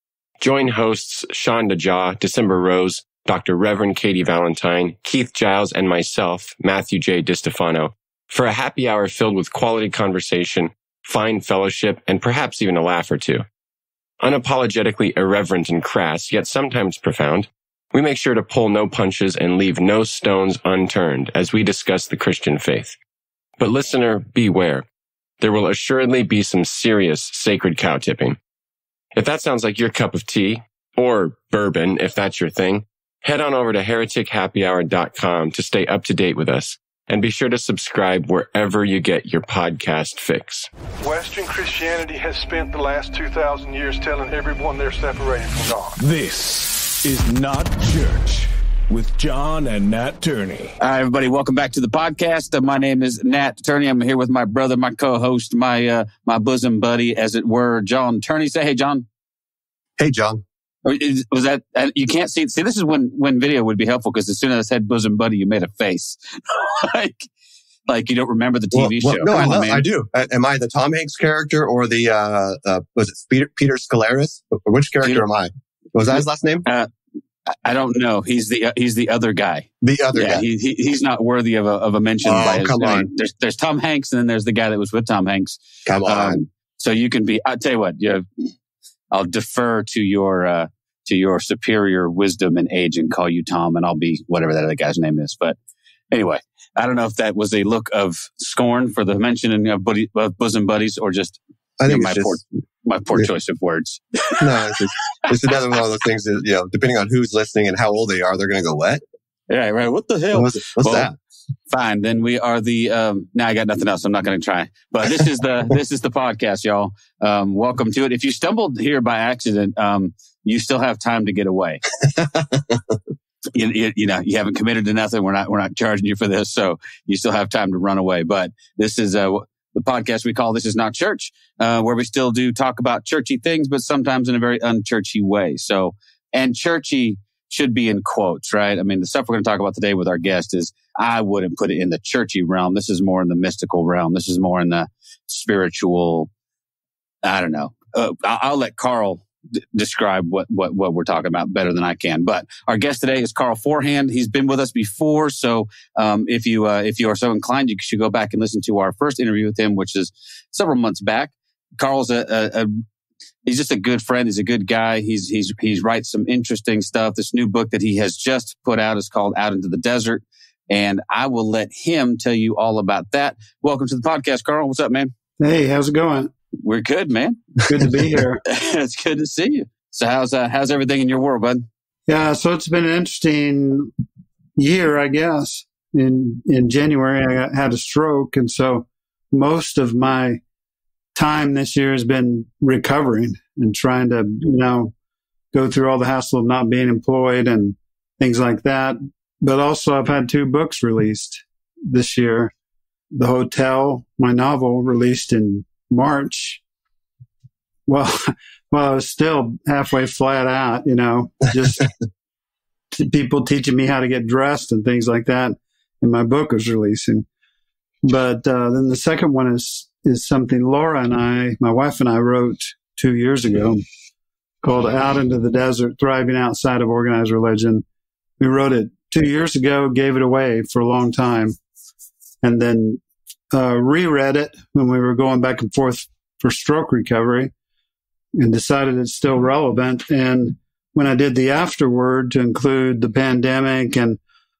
Join hosts Sean DeJaw, December Rose, Dr. Reverend Katie Valentine, Keith Giles, and myself, Matthew J. DiStefano, for a happy hour filled with quality conversation, fine fellowship, and perhaps even a laugh or two. Unapologetically irreverent and crass, yet sometimes profound, we make sure to pull no punches and leave no stones unturned as we discuss the Christian faith. But listener, beware. There will assuredly be some serious sacred cow tipping. If that sounds like your cup of tea, or bourbon, if that's your thing, head on over to heretichappyhour.com to stay up to date with us. And be sure to subscribe wherever you get your podcast fix. Western Christianity has spent the last 2,000 years telling everyone they're separated from God. This is not church with John and Nat Turney. All right, everybody, welcome back to the podcast. Uh, my name is Nat Turney. I'm here with my brother, my co-host, my uh, my bosom buddy, as it were, John Turney. Say, hey, John. Hey, John. Is- Was that uh, you can't see? See, this is when when video would be helpful because as soon as I said bosom buddy, you made a face, like like you don't remember the TV Well, show. no, I, love, man. I do. Uh, am I the Tom Hanks character or the uh, uh was it Peter, Peter Scalaris? Which character Peter- am I? Was that his last name? I- I don't know. He's the uh, he's the other guy. The other yeah, guy. he, he he's not worthy of a of a mention. Oh, by his, come I mean, on. there's there's Tom Hanks, and then there's the guy that was with Tom Hanks. Come on. Um, so you can be. I'll tell you what. You I'll defer to your uh, to your superior wisdom and age and call you Tom, and I'll be whatever that other guy's name is. But anyway, I don't know if that was a look of scorn for the mentioning of, buddy, of bosom buddies, or just I you think know, it's my just poor my poor choice of words. no. It's, just, it's another one of those things that you know, depending on who's listening and how old they are, they're going to go, "What? Yeah, right. What the hell? What's, what's Well, that?" Fine. Then we are the. Um, now I got nothing else. I'm not going to try. But this is the this is the podcast, y'all. Um, welcome to it. If you stumbled here by accident, um, you still have time to get away. you, you, you know, you haven't committed to nothing. We're not we're not charging you for this, so you still have time to run away. But this is uh, the podcast we call "This Is Not Church," uh, where we still do talk about churchy things, but sometimes in a very unchurchy way. So, and churchy should be in quotes, right? I mean, the stuff we're going to talk about today with our guest is I wouldn't put it in the churchy realm. This is more in the mystical realm. This is more in the spiritual. I don't know. Uh, I'll, I'll let Karl d- describe what, what, what we're talking about better than I can. But our guest today is Karl Forehand. He's been with us before. So, um, if you, uh, if you are so inclined, you should go back and listen to our first interview with him, which is several months back. Karl's a, a, a he's just a good friend. He's a good guy. He's he's he's writes some interesting stuff. This new book that he has just put out is called Out into the Desert, and I will let him tell you all about that. Welcome to the podcast, Karl. What's up, man? Hey, how's it going? We're good, man. Good to be here. it's good to see you. So how's uh, how's everything in your world, bud? yeah, so it's been an interesting year, I guess. In in January, I got, had a stroke, and so most of my time this year has been recovering and trying to, you know, go through all the hassle of not being employed and things like that. But also, I've had two books released this year. The Hotel, my novel, released in March. Well, well, I was still halfway flat out, you know, just t- people teaching me how to get dressed and things like that. And my book was releasing. But uh, then the second one is is something Laura and I, my wife and I, wrote two years ago, called "Out into the Desert: Thriving Outside of Organized Religion." We wrote it two years ago, gave it away for a long time, and then uh, reread it when we were going back and forth for stroke recovery, and decided it's still relevant. And when I did the afterword to include the pandemic and